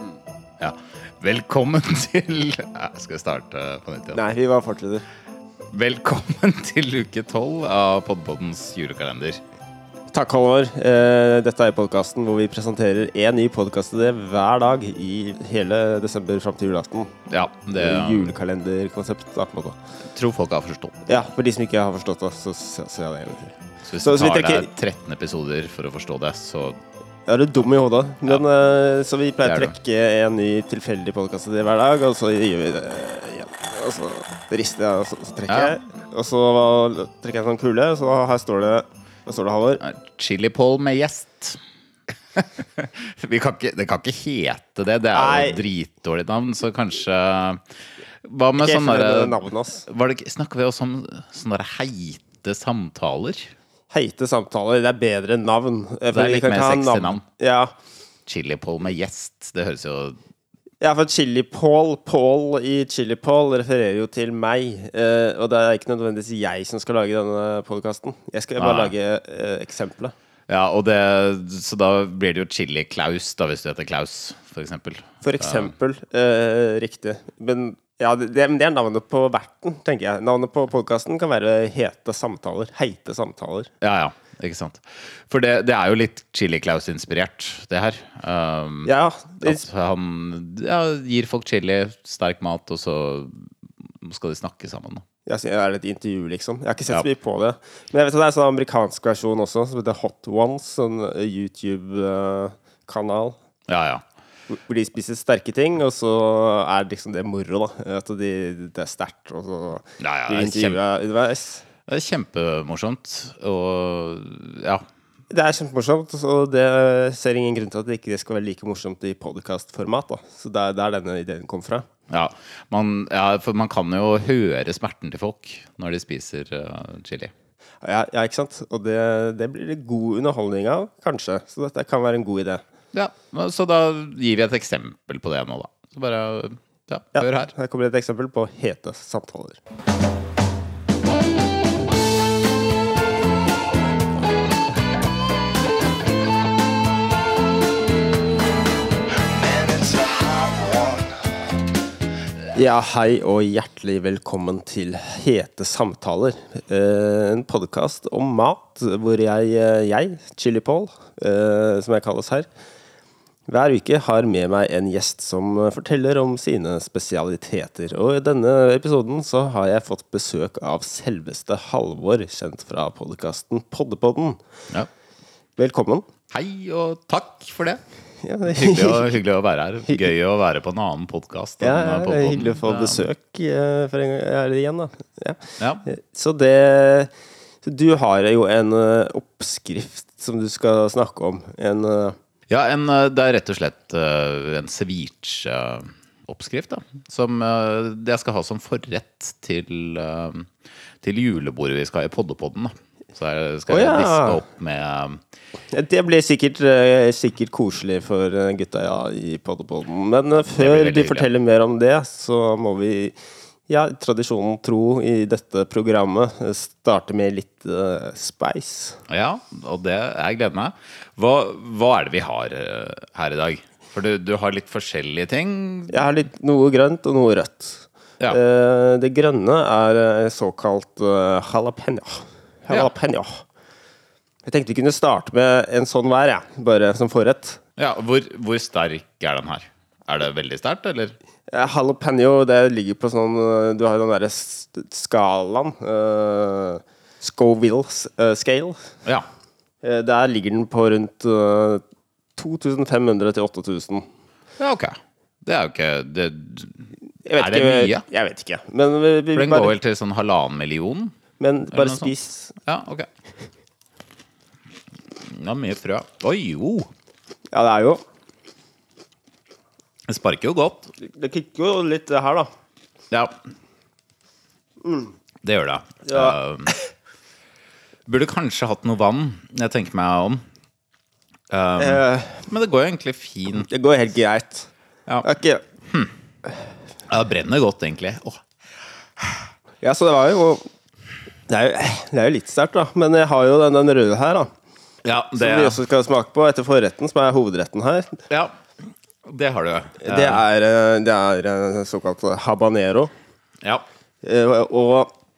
Ja. Velkommen til Ja, Skal jeg starte på nytt igjen? Nei, vi var fartleder. Velkommen til uke tolv av Podpoddens julekalender. Takk, Halvor. Eh, Dette er podkasten hvor vi presenterer én ny podkastidé hver dag i hele desember fram til julaften. Ja, det Julekalenderkonsept, da, på en måte. tror folk har forstått. Ja, for de som ikke har forstått det, så ser jeg det en gang til. Så hvis Så- det så vi tar deg trekker- 13 episoder for å forstå det, så Ja, du er dum i hodet. Men, eh, så vi Det pleier å er du. trekke en ny tilfeldig podkastidé hver dag, og så gjør vi det igjen. Og så rister jeg, og så, så trekker Ja. jeg. Og så trekker jeg en sånn kule, og så her står det, her står det Halvor. er chilipål med gjest. vi kan ikke, det kan ikke hete det. Det er Nei. jo dritdårlig navn, så kanskje Hva med Ikke sånn sånn derre navnet hans. var det ikke- Snakker vi også om sånne derre heite samtaler? Heite samtaler. Det er bedre navn. Det er litt mer sexy navn. Ja. Chilipål med gjest, det høres jo ja, for Chili-Paul Paul i Chili-Paul refererer jo til meg. eh, og det er ikke nødvendigvis jeg som skal lage denne podkasten. Jeg skal bare Nei. lage eh, eksempelet. Ja, og det, så da blir det jo Chili Klaus, da, hvis du heter Klaus, for eksempel. For eksempel. eh, riktig. Men ja, det, det men det er navnet på verten, tenker jeg. Navnet på podkasten kan være Hete samtaler. Heite samtaler. Ja, ja, ikke sant. For det, det er jo litt Chili Klaus-inspirert, det her. Um, Ja. Det, At han ja, gir folk chili, sterk mat, og så skal de snakke sammen. da. Jeg synes, er det et intervju, liksom? Jeg har ikke Ja. sett så mye på det. Men jeg vet at det er en sånn amerikansk versjon også, som heter Hot Ones. Sånn YouTube-kanal. eh, Ja, ja. Hvor de spiser sterke ting, og så er liksom det moro, da. At de, det er sterkt, og så Ja, ja, blir det er kjempe- intervjua underveis. Det er kjempemorsomt. Og ja. Det er kjempemorsomt, og det ser ingen grunn til at det ikke skal være like morsomt i podkastformat. Så det er der denne ideen kom fra. Ja, man, ja, for man kan jo høre smerten til folk når de spiser eh, chili. Ja, ja ikke sant? Og det, det blir det god underholdning av, kanskje. Så dette kan være en god idé. Ja, Så da gir vi et eksempel på det nå, da. Så bare ja, Ja, hør her. Her kommer et eksempel på hete samtaler. Ja, hei og hjertelig velkommen til Hete samtaler. Eh, En podkast om mat hvor jeg, eh, jeg Chili Paul, eh, som jeg kalles her, hver uke har med meg en gjest som eh, forteller om sine spesialiteter, og i denne episoden så har jeg fått besøk av selveste Halvor, kjent fra podkasten Poddepodden. Ja. Velkommen. Hei og takk for det. Ja, det er Hyggelig å, hyggelig å være her. Gøy å være på en annen podkast. ja, ja, det er hyggelig å få besøk eh, for en gang er det igjen, da. Ja. Ja. Så det så Du har jo en eh, oppskrift som du skal snakke om. En eh, ja en, eh, det er rett og slett eh, en ceviche-oppskrift, da. Som eh, jeg skal ha som forrett til, eh, til julebordet vi skal ha i Poddepodden. Da. Så jeg skal Å, ja. diske opp med Ja, Det blir sikkert, eh, sikkert koselig for eh, gutta ja, i Poddepodden. Men eh, før veldig de hyggelig. forteller mer om det, så må vi, ja, tradisjonen tro i dette programmet, eh, starte med litt eh, spice. Ja, og det jeg gleder meg. Hva, hva er det vi har eh, her i dag? For du, du har litt forskjellige ting. Jeg har litt noe grønt og noe rødt. Ja. Eh, Det grønne er eh, såkalt eh, jalapeño. Jalapeño. Jeg tenkte vi kunne starte med en sånn hver, jeg. Bare som forrett. Ja, hvor, hvor sterk er den her? Er det veldig sterkt, eller? Eh, Jalapeno, det ligger på sånn eh, Du har jo den derre s- skalaen. eh, Scoville s- eh, scale. Ja. Eh, der ligger den på rundt eh, 2500 til 8000. ja, ok. Det er jo ikke det, Jeg vet Er det ikke, mye? Jeg vet ikke. Men, vi, vi, For den går bare, vel til sånn halvannen million? men noe bare sånt? spis. Ja, ok. Det er mye frø. Oi, jo! Ja, det er jo Det sparker jo godt. Det kicker jo litt det her, da. Ja. Det gjør det. Ja. Eh, burde kanskje hatt noe vann, jeg tenker meg om. Eh, Eh, men det går jo egentlig fint. det går helt greit. Ja. Det er ikke Ja, det brenner godt, egentlig. Åh. Ja, så det var jo Det er jo, det er jo litt sterkt, da. Men jeg har jo den, den røde her, da. Ja, det, Som vi også skal smake på etter forretten, som er hovedretten her. ja, Det har du. Det er, eh, det er eh, såkalt habanero. Ja. Eh, Og